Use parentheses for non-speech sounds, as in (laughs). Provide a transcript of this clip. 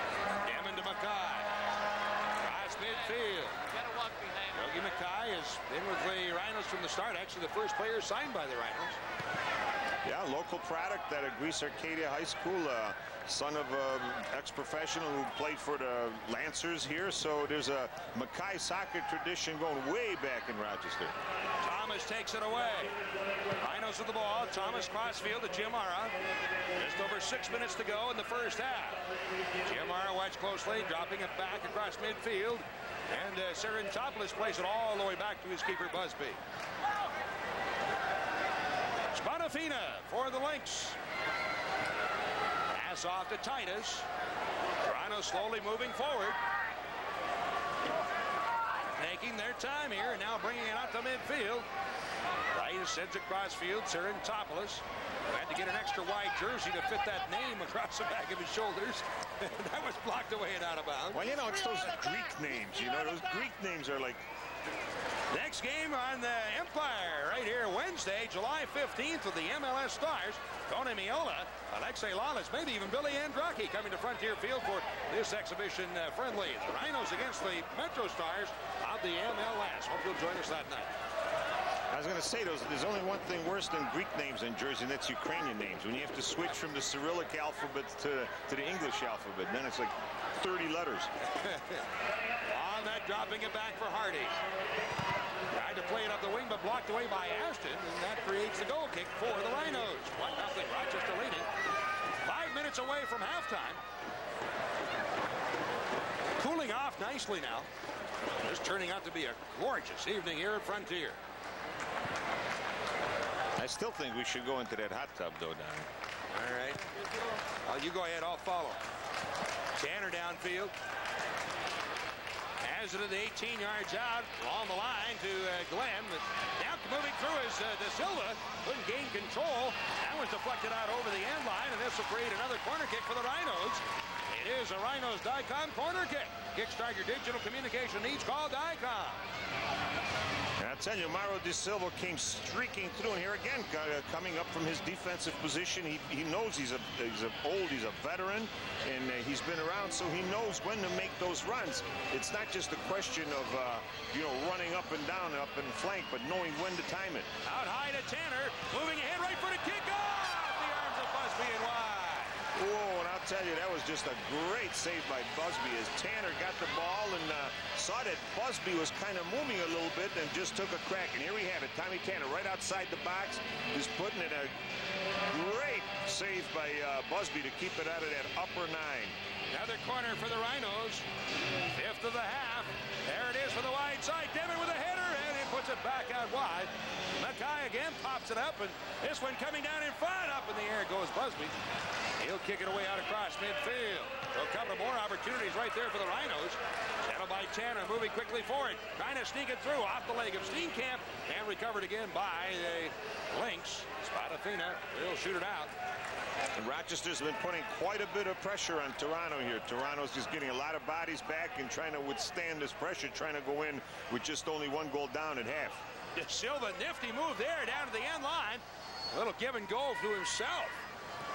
Demmin to Mackay. Cross midfield. Yogi Mackay has been with the Rhinos from the start. Actually, the first player signed by the Rhinos. Yeah, local product at a Greece Arcadia High School. Uh, son of an ex-professional who played for the Lancers here. So there's a Mackay soccer tradition going way back in Rochester. Thomas takes it away. Rhinos with the ball. Thomas crossfield to Giamara. Just over six minutes to go in the first half. Giamara watch closely, dropping it back across midfield. And uh, Sarantopoulos plays it all the way back to his keeper, Busby. Spadafina for the Lynx. Pass off to Titus. Toronto slowly moving forward. Taking their time here, and now bringing it out to midfield. Titus sends across field, Sarantopoulos. Had to get an extra wide jersey to fit that name (laughs) across the back of his shoulders. (laughs) that was blocked away and out of bounds. Well, you know, it's those Greek names. You know, those Greek names are like Next game on the Empire right here Wednesday, July 15th with the MLS Stars. Tony Meola, Alexei Lalas, maybe even Billy Andraki coming to Frontier Field for this exhibition uh, friendly. The Rhinos against the Metro Stars of the MLS. Hope you'll join us that night. I was going to say, those, there's only one thing worse than Greek names in Jersey, and that's Ukrainian names. When you have to switch from the Cyrillic alphabet to, to the English alphabet, then it's like 30 letters. (laughs) On that, dropping it back for Hardy. Tried to play it up the wing, but blocked away by Ashton, and that creates the goal kick for the Rhinos. 1 nothing. Rochester leading. Five minutes away from halftime. Cooling off nicely now. This turning out to be a gorgeous evening here at Frontier. Still think we should go into that hot tub, though, Don. All right. You go ahead. I'll follow. Tanner downfield. Has it at the 18 yards out along the line to uh, Glenn. Now moving through is uh, De Silva. Couldn't gain control. That was deflected out over the end line, and this will create another corner kick for the Rhinos. It is a Rhinos Dicom corner kick. Kickstart your digital communication needs. Call Dicom. Tell you, Mauro De Silva came streaking through, and here again, coming up from his defensive position, he, he knows he's a he's a old, he's a veteran, and uh, he's been around, so he knows when to make those runs. It's not just a question of uh, you know running up and down, up and flank, but knowing when to time it. Out high to Tanner, moving ahead, right for the kick off the arms of Busby and wide. Whoa, tell you, that was just a great save by Busby as Tanner got the ball and uh, saw that Busby was kind of moving a little bit and just took a crack. And here we have it, Tommy Tanner right outside the box is putting in a great save by uh, Busby to keep it out of that upper nine. Another corner for the Rhinos. Fifth of the half. There it is for the wide side. Devin with a header, and he puts it back out wide. Mackay again pops it up, and this one coming down in front. Up in the air goes Busby. He'll kick it away out across midfield. So a couple more opportunities right there for the Rhinos. Settled by Tanner, moving quickly forward. Trying to sneak it through off the leg of Steenkamp. And recovered again by the Lynx. Spadafina will shoot it out. And Rochester's been putting quite a bit of pressure on Toronto here. Toronto's just getting a lot of bodies back and trying to withstand this pressure, trying to go in with just only one goal down at half. De Silva, nifty move there down to the end line. A little give and go to himself.